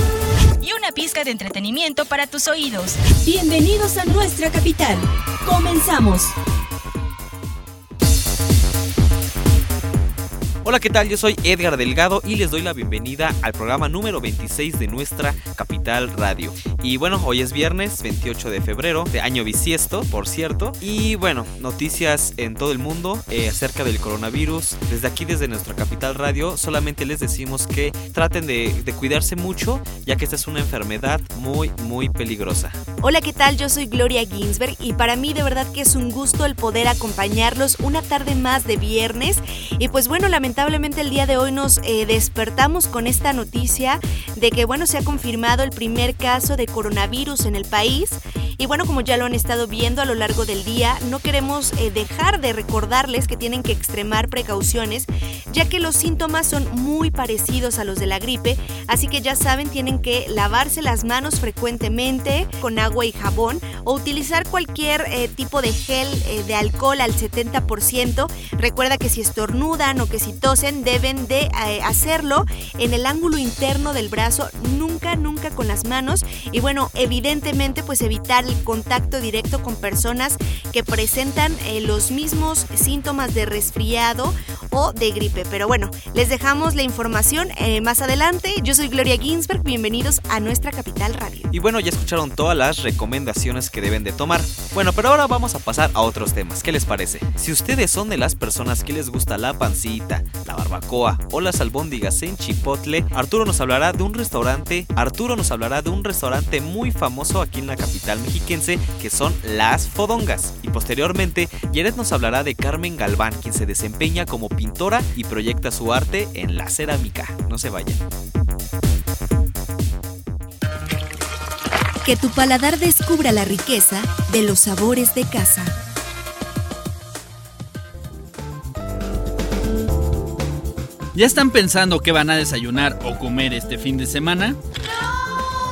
y una pizca de entretenimiento para tus oídos. Bienvenidos a nuestra capital. Comenzamos. Hola, ¿qué tal? Yo soy Edgar Delgado y les doy la bienvenida al programa número 26 de nuestra Capital Radio. Y bueno, hoy es viernes 28 de febrero, de año bisiesto, por cierto. Y bueno, noticias en todo el mundo eh, acerca del coronavirus. Desde aquí, desde nuestra Capital Radio, solamente les decimos que traten de, de cuidarse mucho, ya que esta es una enfermedad muy, muy peligrosa. Hola, ¿qué tal? Yo soy Gloria Ginsberg y para mí de verdad que es un gusto el poder acompañarlos una tarde más de viernes. Y pues bueno, lamentablemente lamentablemente el día de hoy nos eh, despertamos con esta noticia de que bueno se ha confirmado el primer caso de coronavirus en el país y bueno como ya lo han estado viendo a lo largo del día no queremos eh, dejar de recordarles que tienen que extremar precauciones ya que los síntomas son muy parecidos a los de la gripe. Así que ya saben tienen que lavarse las manos frecuentemente con agua y jabón o utilizar cualquier eh, tipo de gel de alcohol al 70% recuerda que si estornudan o que si tosen deben de eh, hacerlo en el ángulo interno del brazo, nunca, nunca con las manos. Y bueno, evidentemente pues evitar el contacto directo con personas que presentan eh, los mismos síntomas de resfriado o de gripe. Pero bueno, les dejamos la información eh, más adelante. Yo soy Gloria Ginsberg, bienvenidos a nuestra capital radio. Y bueno, ya escucharon todas las recomendaciones que deben de tomar. Bueno, pero ahora vamos a pasar a otros temas. ¿Qué les parece? Si ustedes son de las personas que les gusta la pancita, la barbacoa o las albóndigas en Chipotle, Arturo nos hablará de un restaurante, Arturo nos hablará de un restaurante muy famoso aquí en la capital mexiquense que son Las Fodongas. Y posteriormente, Jared nos hablará de Carmen Galván, quien se desempeña como pintora y proyecta su arte en la cerámica. No se vayan. Que tu paladar descubra la riqueza de los sabores de casa. ¿Ya están pensando qué van a desayunar o comer este fin de semana?